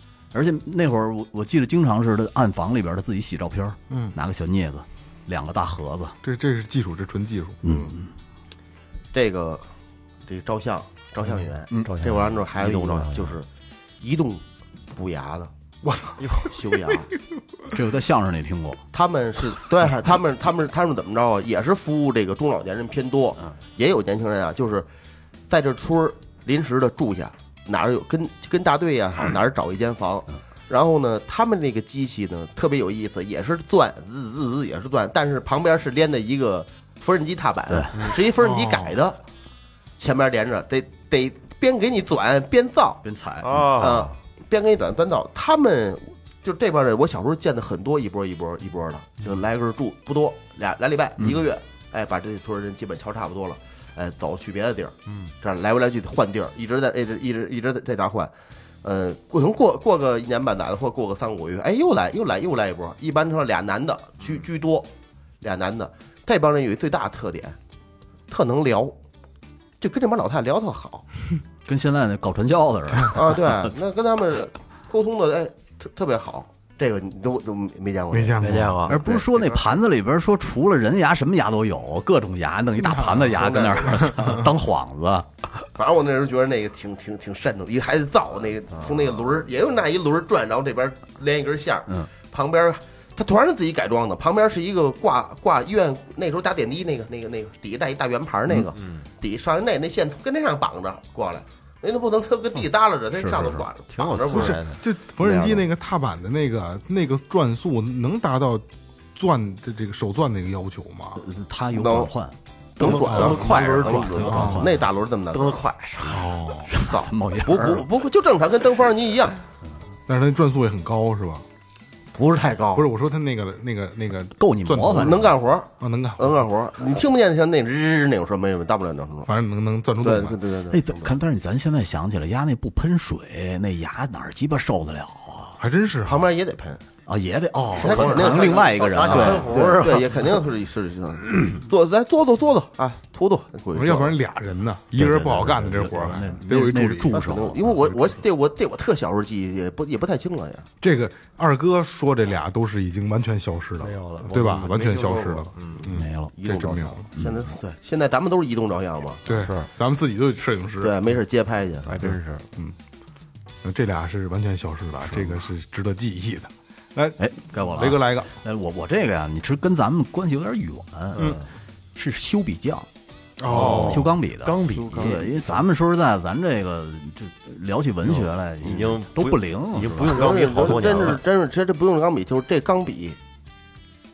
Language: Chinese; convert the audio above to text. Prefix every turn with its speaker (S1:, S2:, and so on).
S1: 而且那会儿我我记得经常是他暗房里边他自己洗照片，嗯，拿个小镊子，两个大盒子，
S2: 这这是技术，这纯技术。
S1: 嗯，
S3: 这个这个照相照相员，
S4: 嗯照相
S3: 这完之后还有一
S4: 移动照相
S3: 个
S4: 员
S3: 就是移动补牙的，
S2: 我
S3: 操，修牙。
S1: 这个在相声里听过，
S3: 他们是对，他们他们他们怎么着啊？也是服务这个中老年人偏多，也有年轻人啊，就是在这村儿临时的住下，哪儿有跟跟大队呀、哪儿找一间房。然后呢，他们那个机器呢特别有意思，也是钻，滋滋滋也是钻，但是旁边是连的一个缝纫机踏板，是一缝纫机改的，前面连着，得得边给你钻边造，
S1: 边踩
S3: 啊
S4: 啊，，
S3: 边给你短短道，他们就这帮人，我小时候见的很多，一波一波一波的，就来个住不多，俩俩礼拜一个月，哎，把这村人基本瞧差不多了，哎，走去别的地儿，嗯，这样来回来去换地儿，一直在一直一直一直在在这儿换，呃，过可能过过个一年半载的，或过个三五个月，哎，又来又来又来一波，一般说俩男的居居多，俩男的，这帮人有一最大的特点，特能聊，就跟这帮老太太聊特好。
S1: 跟现在那搞传销的似的，
S3: 啊，对，那跟他们沟通的哎特特别好，这个你都都没见过，
S2: 没见
S4: 嗯
S2: 过，
S4: 没见过
S1: 而不是说那盘子里边说除了人牙什么牙都有，各种牙弄一大盘子牙跟那儿当幌子。
S3: 反正我那时候觉得那个挺挺挺瘆得慌，一孩子造那个从那个轮儿，也就那一轮儿转，然后这边连一根线儿，旁边儿他突然是自己改装的，旁边是一个挂挂医院那时候打点滴那个那个那个底下带一大圆盘儿那个，底下上那那线跟那上绑着过来，人家不能他搁地耷拉着，那上头绑
S4: 挺有
S3: 绑
S4: 思
S3: 着不
S4: 维
S3: 是
S4: 的，
S2: 就缝纫机那个踏板的那个那个转速能达到钻这这个手钻那个要求吗？
S1: 它有转换，
S3: 蹬得转，蹬得快，蹬得
S1: 能
S3: 转
S1: 转
S3: 那大轮儿这么难
S4: 蹬得快，
S2: 哦，
S3: 造
S1: 咱冒烟
S3: 不
S1: 儿
S3: 不不会就正常，跟蹬缝纫机一样，
S2: 但是它转速也很高是吧？
S3: 不是太高
S2: 不，是，我说它那个那个那个
S1: 够你磨
S2: 钻
S1: 反
S2: 头
S1: 正
S3: 能干活儿，
S2: 啊，能干，
S3: 能干活儿，你听不见像那吱吱吱那种声，没有，大不了能说。
S2: 反正能能钻出
S3: 对
S2: 洞
S3: 对
S2: 来。
S3: 对对
S1: 哎，
S3: 对
S1: 但，看，但是咱现在想起来，牙那不喷水，那牙哪儿鸡巴受得了啊？
S2: 还真是哈
S3: 旁。边也得喷，
S1: 啊，也得哦，
S3: 那肯
S1: 可
S3: 定
S1: 能另外一个人
S3: 啊
S1: 啊，
S3: 对对对，也肯定是是是，做咱做做做做啊，吐吐，
S2: 我
S3: 回
S2: 说
S3: 去
S2: 要不然俩人呢，一个人不好干的这活儿
S1: 那
S2: 还，得有一
S1: 那
S2: 助
S1: 是
S2: 理。
S1: 助
S3: 可能
S1: 手，
S3: 因为我我对我对我特小时候记忆也不也不太清了也，
S2: 这个二哥说这俩都是已经完全消失了，
S4: 没有了
S2: 对
S4: 我
S2: 吧？
S4: 没
S2: 完全
S4: 听说
S2: 消失
S4: 过
S2: 了。嗯
S1: 没了。
S3: 移
S2: 这
S3: 动
S2: 真
S3: 照
S2: 没
S3: 相
S2: 有了，
S3: 现在对现在咱们都是移动照相嘛，
S2: 对，咱们自己就摄影师。
S3: 对，没事街拍去，
S4: 还真是。
S2: 嗯，这俩是完全消失了，这个是值得记忆的。来，
S1: 哎，该我了啊。
S2: 雷哥来一个，
S1: 哎，我我这个呀，你其实跟咱们关系有点远，嗯，是修笔匠，
S2: 哦
S1: 修钢笔的。
S4: 钢笔
S1: 对，因为咱们说实在，咱这个这聊起文学来，
S4: 嗯已经
S1: 都
S4: 不
S1: 不灵，
S4: 已经
S1: 是吧
S4: 不用钢笔嗯好多年
S3: 嗯真是
S4: 了，
S3: 真是这这不用钢笔，就是这钢笔，